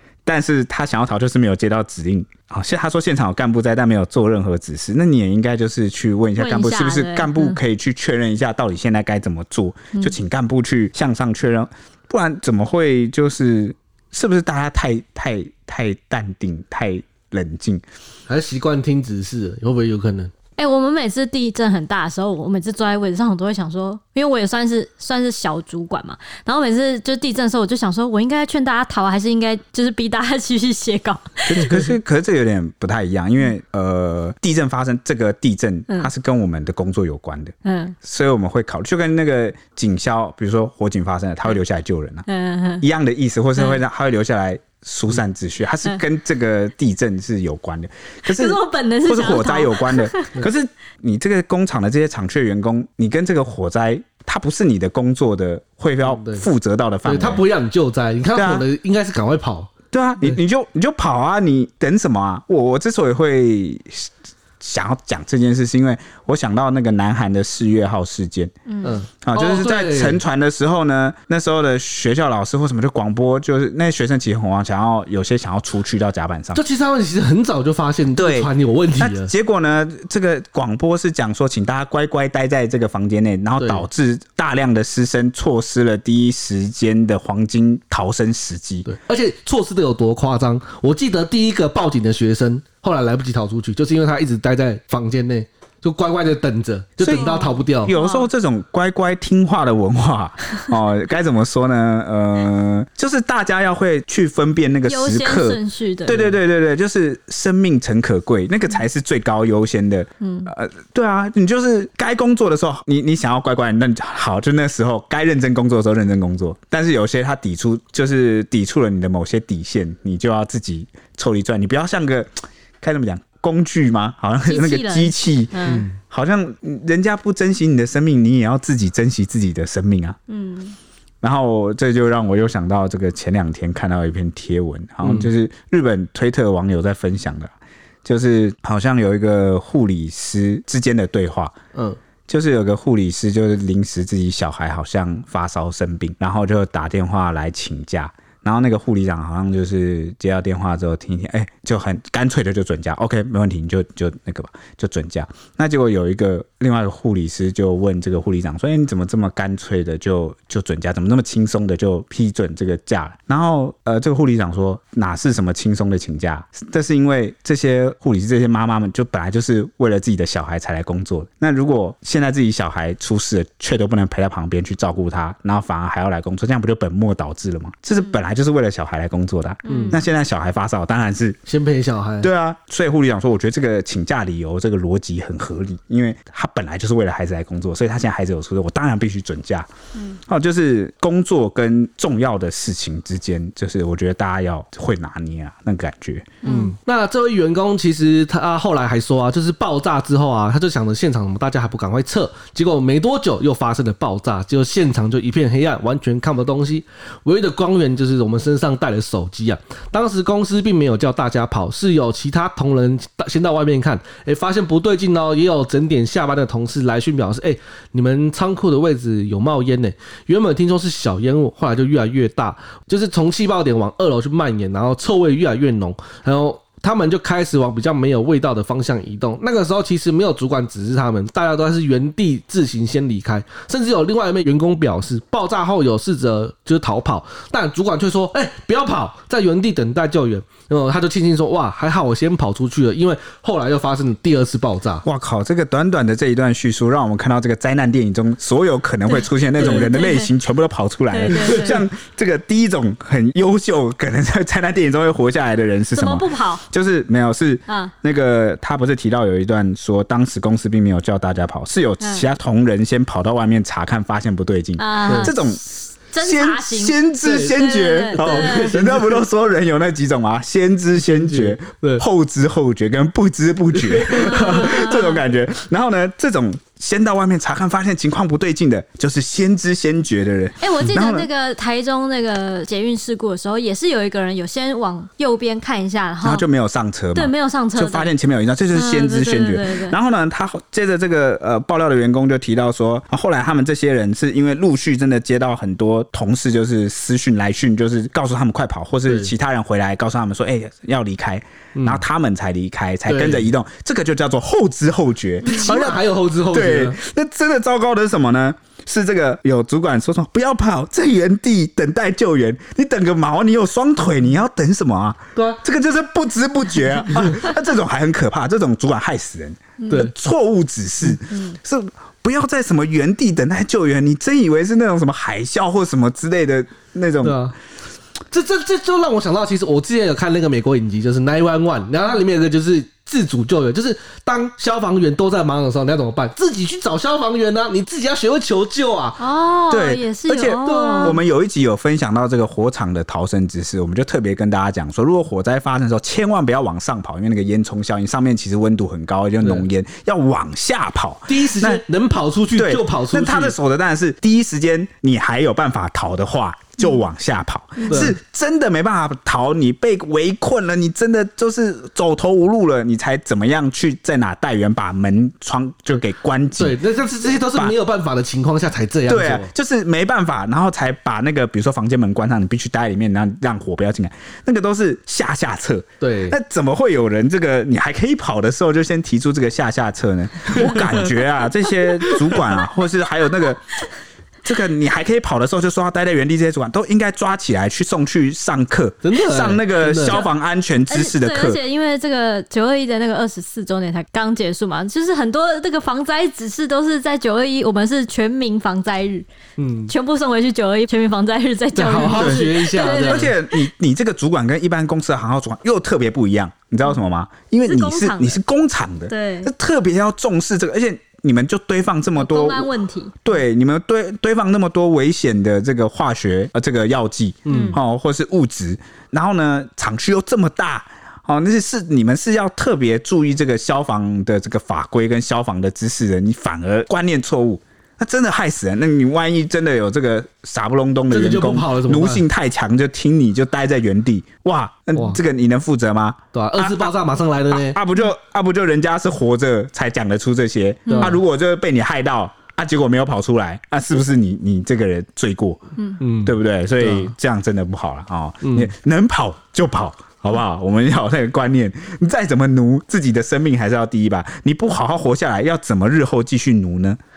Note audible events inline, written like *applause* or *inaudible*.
但是他想要逃，就是没有接到指令。好，现他说现场有干部在，但没有做任何指示。那你也应该就是去问一下干部，是不是干部可以去确认一下，到底现在该怎么做？就请干部去向上确认，不然怎么会就是是不是大家太太太淡定、太冷静，还是习惯听指示？会不会有可能？哎、欸，我们每次地震很大的时候，我每次坐在位置上，我都会想说，因为我也算是算是小主管嘛。然后每次就地震的时候，我就想说，我应该劝大家逃，还是应该就是逼大家 *laughs* 继续写稿？可是可是可是这有点不太一样，因为呃，地震发生，这个地震它是跟我们的工作有关的，嗯，所以我们会考虑，就跟那个警消，比如说火警发生了，他会留下来救人啊，嗯嗯，一样的意思，或是会让他会留下来。疏散秩序，它是跟这个地震是有关的，*laughs* 可是我本能是或是火灾有关的。*laughs* 可是你这个工厂的这些厂区员工，你跟这个火灾，它不是你的工作的会要负责到的范围，他不会让你救灾。你看到火的应该是赶快跑，对啊，你你就你就跑啊，你等什么啊？我我之所以会。想要讲这件事，是因为我想到那个南韩的四月号事件。嗯，啊，就是在沉船的时候呢，那时候的学校老师或什么就广播，就是那些学生其实很慌，想要有些想要出去到甲板上。就其实他们其实很早就发现对船有问题了。结果呢，这个广播是讲说，请大家乖乖待在这个房间内，然后导致大量的师生错失了第一时间的黄金逃生时机。对，而且错失的有多夸张？我记得第一个报警的学生。后来来不及逃出去，就是因为他一直待在房间内，就乖乖的等着，就等到逃不掉。有时候这种乖乖听话的文化，*laughs* 哦，该怎么说呢？呃，就是大家要会去分辨那个时刻顺序的。对对对对对，就是生命诚可贵，那个才是最高优先的。嗯，呃，对啊，你就是该工作的时候，你你想要乖乖，那好，就那时候该认真工作的时候认真工作。但是有些他抵触，就是抵触了你的某些底线，你就要自己抽离转，你不要像个。该怎么讲？工具吗？好像是那个机器，嗯，好像人家不珍惜你的生命，你也要自己珍惜自己的生命啊。嗯，然后这就让我又想到这个前两天看到一篇贴文，好像就是日本推特网友在分享的，就是好像有一个护理师之间的对话，嗯，就是有个护理师就是临时自己小孩好像发烧生病，然后就打电话来请假。然后那个护理长好像就是接到电话之后听一听，哎，就很干脆的就准假，OK，没问题，你就就那个吧，就准假。那结果有一个另外一个护理师就问这个护理长说：“哎，你怎么这么干脆的就就准假？怎么那么轻松的就批准这个假？”然后呃，这个护理长说：“哪是什么轻松的请假？这是因为这些护理师、这些妈妈们就本来就是为了自己的小孩才来工作的。那如果现在自己小孩出事了，却都不能陪在旁边去照顾他，然后反而还要来工作，这样不就本末倒置了吗？这是本来就是为了小孩来工作的啊。嗯，那现在小孩发烧，当然是先陪小孩。对啊，所以护理长说，我觉得这个请假理由这个逻辑很合理，因为他本来就是为了孩子来工作，所以他现在孩子有出事，我当然必须准假。嗯，哦，就是工作跟重要的事情之间，就是我觉得大家要会拿捏啊，那个感觉。嗯，那这位员工其实他后来还说啊，就是爆炸之后啊，他就想着现场怎么大家还不赶快撤，结果没多久又发生了爆炸，结果现场就一片黑暗，完全看不到东西，唯一的光源就是我们身上带了手机啊。当时公司并没有叫大家跑，是有其他同仁先到外面看，哎，发现不对劲哦，也有整点下班的同事来讯表示，哎，你们仓库的位置有冒烟呢。原本听说是小烟雾，后来就越来越大，就是从气爆点往二楼去蔓延，然后臭味越来越浓，然后。他们就开始往比较没有味道的方向移动。那个时候其实没有主管指示他们，大家都还是原地自行先离开。甚至有另外一位员工表示，爆炸后有试着就是逃跑，但主管却说：“哎，不要跑，在原地等待救援。”然后他就庆幸说：“哇，还好我先跑出去了，因为后来又发生了第二次爆炸。”哇靠！这个短短的这一段叙述，让我们看到这个灾难电影中所有可能会出现那种人的类型，全部都跑出来了。像这个第一种很优秀，可能在灾难电影中会活下来的人是什么不跑？就是没有，是那个他不是提到有一段说，当时公司并没有叫大家跑，是有其他同仁先跑到外面查看，发现不对劲。这种先先知先觉，哦，人家不都说人有那几种吗？先知先觉，后知后觉，跟不知不觉 *laughs* 这种感觉。然后呢，这种。先到外面查看，发现情况不对劲的，就是先知先觉的人。哎、欸，我记得那个台中那个捷运事故的时候，也是有一个人有先往右边看一下，然后，就没有上车嘛。对，没有上车，就发现前面有一张，这就是先知先觉。然后呢，他接着这个呃爆料的员工就提到说，后来他们这些人是因为陆续真的接到很多同事就是私讯来讯，就是告诉他们快跑，或是其他人回来告诉他们说，哎、欸，要离开。然后他们才离开，才跟着移动，这个就叫做后知后觉。好像还有后知后觉。*laughs* 对，那真的糟糕的是什么呢？是这个有主管说说不要跑，在原地等待救援。你等个毛？你有双腿，你要等什么啊？对啊，这个就是不知不觉 *laughs* 啊。那这种还很可怕，这种主管害死人。对，错误指示是不要在什么原地等待救援。你真以为是那种什么海啸或什么之类的那种？对啊。这这这就让我想到，其实我之前有看那个美国影集，就是 Nine One One，然后它里面有个就是自主救援，就是当消防员都在忙的时候，你要怎么办？自己去找消防员呢、啊？你自己要学会求救啊！哦，对，也是。而且我们有一集有分享到这个火场的逃生知识，我们就特别跟大家讲说，如果火灾发生的时候，千万不要往上跑，因为那个烟囱效应，上面其实温度很高，就浓烟，要往下跑。第一时间能跑出去就跑出去。那他的守的当然是第一时间，你还有办法逃的话。就往下跑，是真的没办法逃，你被围困了，你真的就是走投无路了，你才怎么样去在哪带援，把门窗就给关紧。对，那这是这些都是没有办法的情况下才这样。对啊，就是没办法，然后才把那个比如说房间门关上，你必须待在里面，然后让火不要进来。那个都是下下策。对，那怎么会有人这个你还可以跑的时候就先提出这个下下策呢？我感觉啊，这些主管啊，或是还有那个。这个你还可以跑的时候，就说要待在原地，这些主管都应该抓起来去送去上课，真的上那个消防安全知识的课。而且因为这个九二一的那个二十四周年才刚结束嘛，就是很多这个防灾指示都是在九二一，我们是全民防灾日，嗯，全部送回去九二一全民防灾日再教育，好好学一下。而且你你这个主管跟一般公司的行号主管又特别不一样，你知道什么吗？因为你是，是你是工厂的，对，特别要重视这个，而且。你们就堆放这么多公安问题，对，你们堆堆放那么多危险的这个化学呃这个药剂，嗯，哦，或是物质，然后呢，厂区又这么大，哦，那是是你们是要特别注意这个消防的这个法规跟消防的知识的，你反而观念错误。那真的害死人！那你万一真的有这个傻不隆咚的员工，奴性太强，就听你就待在原地，哇！那这个你能负责吗？对啊，二次爆炸马上来了呢。啊，啊不就啊不就人家是活着才讲得出这些，啊如果就被你害到。啊，结果没有跑出来，那、啊、是不是你你这个人罪过？嗯嗯，对不对？所以这样真的不好了啊、哦！你能跑就跑。好不好？我们要有那个观念，你再怎么奴，自己的生命还是要第一吧。你不好好活下来，要怎么日后继续奴呢？